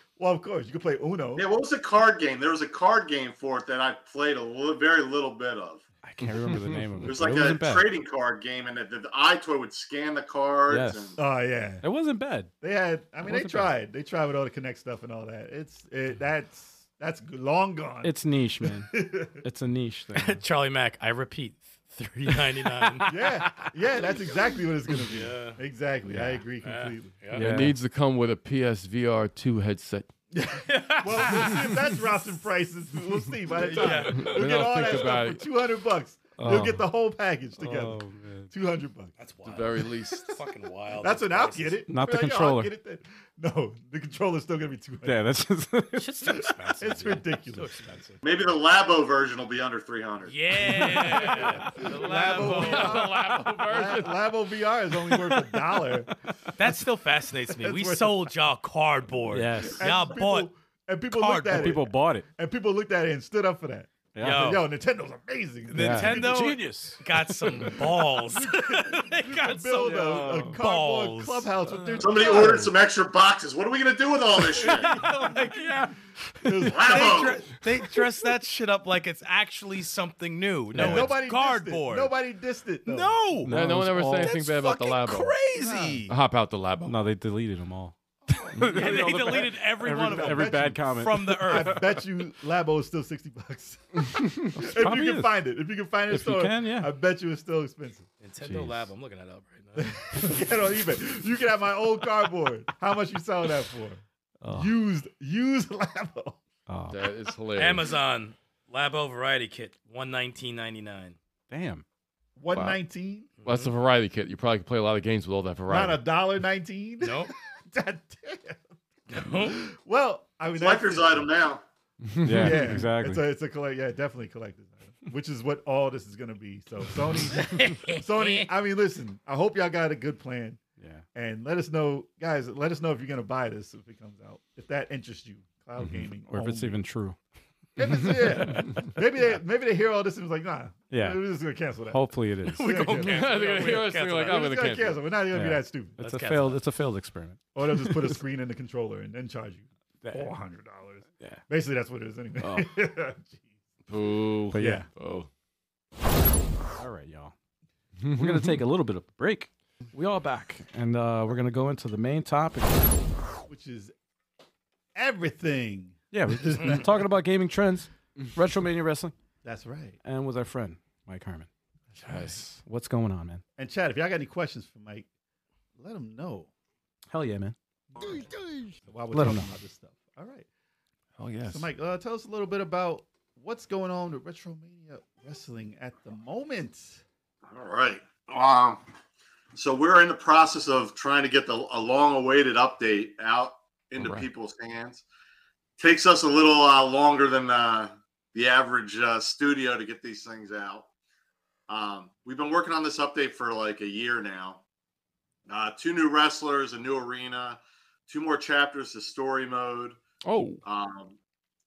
Well, of course you could play Uno. Yeah, what was the card game? There was a card game for it that I played a li- very little bit of. I can't remember the name of it. It was but like it a wasn't bad. trading card game, and the, the, the eye toy would scan the cards. Yes. And, Oh yeah. It wasn't bad. They had. I mean, they wasn't bad. tried. They tried with all the Connect stuff and all that. It's it, that's that's g- long gone. It's niche, man. it's a niche thing. Charlie Mack. I repeat, three ninety nine. yeah, yeah. That's exactly what it's gonna be. Exactly. I agree completely. Yeah. It needs to come with a PSVR 2 headset. Well, we'll see if that's Robson prices. We'll see by the time We we'll get don't all think about that stuff for it. two hundred bucks. We'll get the whole package together. Oh, man. Two hundred bucks. That's At wild. the very least. fucking wild. That's when I'll get it. Not the Hell, yeah, I'll controller. get it then. No, the controller's still gonna be two hundred. Yeah, that's just Shit's too expensive. It's ridiculous. expensive. Maybe the Labo version will be under 300. Yeah. the Labo. Labo. the Labo version. Labo VR is only worth a dollar. That still fascinates me. That's we worth it. sold y'all cardboard. Yes. And Y'all people- bought. and people looked cardboard. at people it. bought it. And people looked at it and stood up for that. Yeah. Yo. Yo, Nintendo's amazing. Yeah. Oh. Nintendo Genius. got some balls. they got some build a, a cardboard balls. clubhouse with their Somebody child. ordered some extra boxes. What are we gonna do with all this shit? like, yeah. There's- They, Labo. dre- they dress that shit up like it's actually something new. No, and it's nobody cardboard. Dissed it. Nobody dissed it. though. No. No, no it one was ever all- said anything That's bad about the fucking Labo. crazy. Hop out the Labo. No, they deleted them all. Yeah, they deleted every, Every, one of them every bad comment. from the I earth. bet you Labo is still sixty bucks. if you probably can is. find it, if you can find it, If you store, can, yeah. I bet you it's still expensive. Nintendo Lab. I'm looking that up right now. Get on eBay. You can have my old cardboard. How much you selling that for? Oh. Used, used Labo. Oh, That is hilarious. Amazon Labo Variety Kit, one nineteen ninety nine. damn. One nineteen, Well, that's a variety kit. You probably could play a lot of games with all that not a variety. dollar nineteen. Nope. God damn. Well, I mean, that's Collector's it. item now. Yeah, yeah, It's exactly. a, it's a collect, yeah, definitely collector's item, which is what all this is gonna be. So Sony, Sony. I mean, listen, I hope y'all got a good plan, Yeah. and let us know, guys. Let us know if you're gonna buy this if it comes out, if that interests you. Cloud gaming, Mm-hmm. Or if it's only. even true. If it's- yeah. maybe they maybe they hear all this and it's like, nah, Yeah. we're just gonna cancel that. Hopefully it is. We're gonna cancel. They're gonna hear us and be like, We're I'm gonna just gonna cancel. cancel. We're not even gonna be Yeah. that stupid. It's a cancel failed. It's a failed experiment. Or they'll just put a screen in the controller and then charge you Yeah. four hundred dollars. Yeah. basically that's what it is anyway. Oh. Jeez. Boo. But yeah. Oh. All right, y'all. We're gonna take a little bit of a break. We all back, and uh, we're gonna go into the main topic. which is everything. Yeah, we're just talking about gaming trends, Retromania Wrestling, That's right. and with our friend Mike Harmon. Nice. What's going on, man? And Chad, if y'all got any questions for Mike, let him know. Hell yeah, man. While we're Let him talking know. about this stuff. All right. Oh yes. So, Mike, uh, tell us a little bit about what's going on with Retromania Wrestling at the moment. All right. Um, so we're in the process of trying to get the a long-awaited update out into All right. people's hands. Takes us a little uh, longer than uh, the average uh, studio to get these things out. Um, we've been working on this update for like a year now. Uh, two new wrestlers, a new arena, two more chapters to story mode oh, um,